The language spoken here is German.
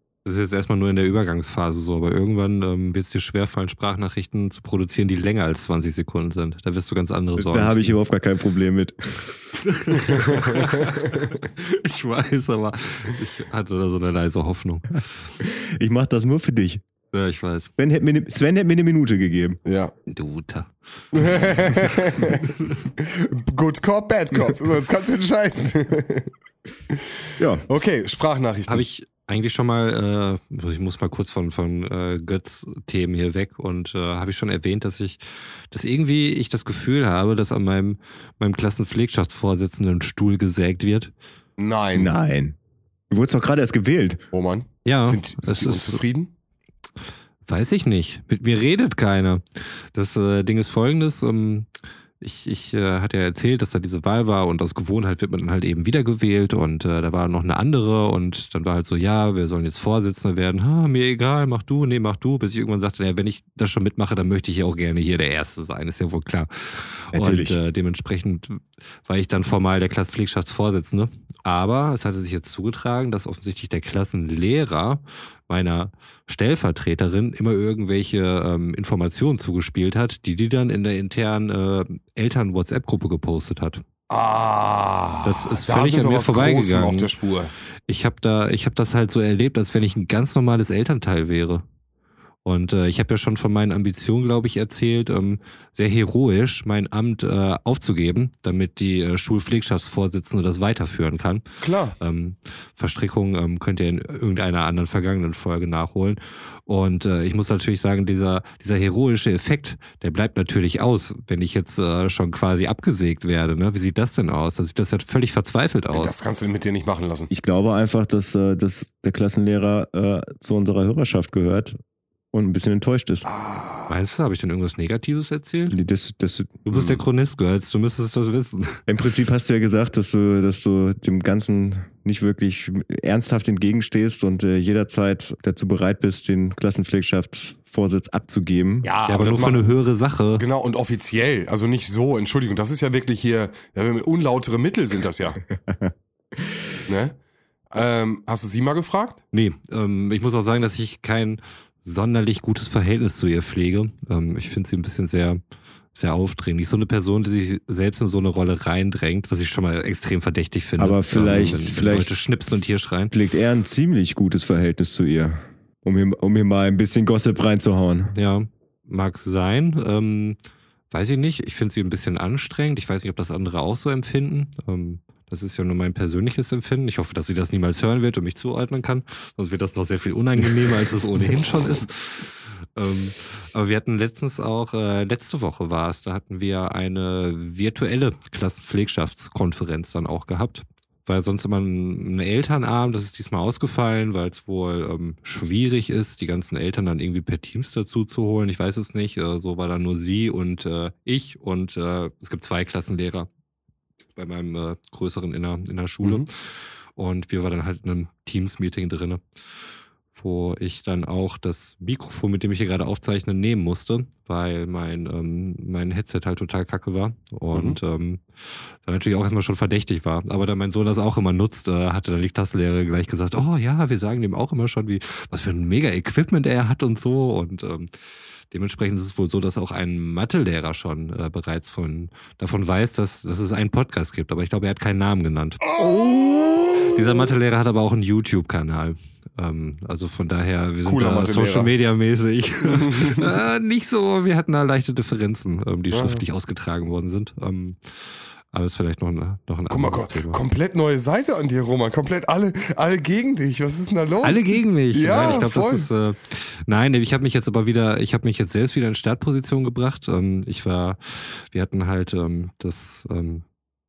Das ist jetzt erstmal nur in der Übergangsphase so, aber irgendwann ähm, wird es dir schwerfallen, Sprachnachrichten zu produzieren, die länger als 20 Sekunden sind. Da wirst du ganz andere Sorgen. Da habe ich überhaupt gar kein Problem mit. ich weiß, aber ich hatte da so eine leise Hoffnung. Ich mache das nur für dich. Ja, ich weiß. Sven hätte mir, ne- Sven hätte mir eine Minute gegeben. Ja. Du Ta. Good Cop, Bad Cop. Jetzt kannst du entscheiden. Ja. okay, Sprachnachrichten. Habe ich eigentlich schon mal, äh, ich muss mal kurz von, von äh, Götz-Themen hier weg und äh, habe ich schon erwähnt, dass ich, dass irgendwie ich das Gefühl habe, dass an meinem, meinem Klassenpflegschaftsvorsitzenden ein Stuhl gesägt wird. Nein. Nein. Du wurdest doch gerade erst gewählt. Roman, Ja, sind, es sind die ist unzufrieden? Weiß ich nicht. Mit mir redet keiner. Das äh, Ding ist folgendes. Ähm, ich, ich äh, hatte ja erzählt, dass da diese Wahl war und aus Gewohnheit wird man dann halt eben wiedergewählt und äh, da war noch eine andere und dann war halt so, ja, wir sollen jetzt Vorsitzender werden. Ha, mir egal, mach du, nee, mach du. Bis ich irgendwann sagte, ja, wenn ich das schon mitmache, dann möchte ich ja auch gerne hier der Erste sein, ist ja wohl klar. Natürlich. Und äh, dementsprechend war ich dann formal der Klassenpflegschaftsvorsitzende. Aber es hatte sich jetzt zugetragen, dass offensichtlich der Klassenlehrer meiner Stellvertreterin immer irgendwelche ähm, Informationen zugespielt hat, die die dann in der internen äh, Eltern-WhatsApp-Gruppe gepostet hat. Ah, Das ist da völlig an mir vorbeigegangen. auf der Spur. Ich habe da, ich habe das halt so erlebt, als wenn ich ein ganz normales Elternteil wäre. Und äh, ich habe ja schon von meinen Ambitionen, glaube ich, erzählt, ähm, sehr heroisch mein Amt äh, aufzugeben, damit die äh, Schulpflegschaftsvorsitzende das weiterführen kann. Klar. Ähm, Verstrickung ähm, könnt ihr in irgendeiner anderen vergangenen Folge nachholen. Und äh, ich muss natürlich sagen, dieser, dieser heroische Effekt, der bleibt natürlich aus, wenn ich jetzt äh, schon quasi abgesägt werde. Ne? Wie sieht das denn aus? Da sieht das ja völlig verzweifelt aus. Das kannst du mit dir nicht machen lassen. Ich glaube einfach, dass, äh, dass der Klassenlehrer äh, zu unserer Hörerschaft gehört und ein bisschen enttäuscht ist. Meinst du, habe ich denn irgendwas Negatives erzählt? Das, das, Du bist der Chronist, Girls, du müsstest das wissen. Im Prinzip hast du ja gesagt, dass du, dass du dem Ganzen nicht wirklich ernsthaft entgegenstehst und äh, jederzeit dazu bereit bist, den Klassenpflegschaftsvorsitz abzugeben. Ja, Ja, aber, nur für eine höhere Sache. Genau, und offiziell, also nicht so, Entschuldigung, das ist ja wirklich hier, ja, unlautere Mittel sind das ja. ne? Ähm, hast du sie mal gefragt? Nee, ähm, ich muss auch sagen, dass ich kein sonderlich gutes Verhältnis zu ihr pflege. Ähm, ich finde sie ein bisschen sehr, sehr aufdringlich. So eine Person, die sich selbst in so eine Rolle reindrängt, was ich schon mal extrem verdächtig finde. Aber vielleicht- Ähm, wenn, wenn vielleicht- Leute schnipsen und hier schreien. Pflegt er ein ziemlich gutes Verhältnis zu ihr. Um hier, um hier mal ein bisschen Gossip reinzuhauen. Ja, mag sein. Ähm, weiß ich nicht. Ich finde sie ein bisschen anstrengend. Ich weiß nicht, ob das andere auch so empfinden. Ähm, das ist ja nur mein persönliches Empfinden. Ich hoffe, dass sie das niemals hören wird und mich zuordnen kann. Sonst wird das noch sehr viel unangenehmer, als es ohnehin schon ist. Ähm, aber wir hatten letztens auch, äh, letzte Woche war es, da hatten wir eine virtuelle Klassenpflegschaftskonferenz dann auch gehabt. War sonst immer ein, ein Elternabend, das ist diesmal ausgefallen, weil es wohl ähm, schwierig ist, die ganzen Eltern dann irgendwie per Teams dazu zu holen. Ich weiß es nicht. Äh, so war dann nur sie und äh, ich und äh, es gibt zwei Klassenlehrer bei meinem äh, größeren in der, in der Schule. Mhm. Und wir waren dann halt in einem Teams-Meeting drinne, wo ich dann auch das Mikrofon, mit dem ich hier gerade aufzeichne, nehmen musste, weil mein, ähm, mein Headset halt total kacke war. Und ähm, dann natürlich auch erstmal schon verdächtig war. Aber da mein Sohn das auch immer nutzt, äh, hatte dann die Klassenlehrerin gleich gesagt, oh ja, wir sagen dem auch immer schon, wie, was für ein mega Equipment er hat und so. Und ähm, dementsprechend ist es wohl so, dass auch ein Mathelehrer schon äh, bereits von, davon weiß, dass, dass es einen Podcast gibt. Aber ich glaube, er hat keinen Namen genannt. Dieser Mathelehrer hat aber auch einen YouTube-Kanal. Ähm, also von daher, wir sind Cooler da Mathelehrer. Social Media mäßig äh, nicht so. Wir hatten da leichte Differenzen, ähm, die Ja. schriftlich ausgetragen worden sind. Ähm, aber ist vielleicht noch, eine, noch ein Guck mal, anderes Thema. komplett neue Seite an dir, Roman. Komplett alle, alle gegen dich. Was ist denn da los? Alle gegen mich. Ja, nein, ich glaube, das ist. Äh, nein, ich habe mich jetzt aber wieder, ich habe mich jetzt selbst wieder in Startposition gebracht. Ähm, ich war, wir hatten halt ähm, das, ähm,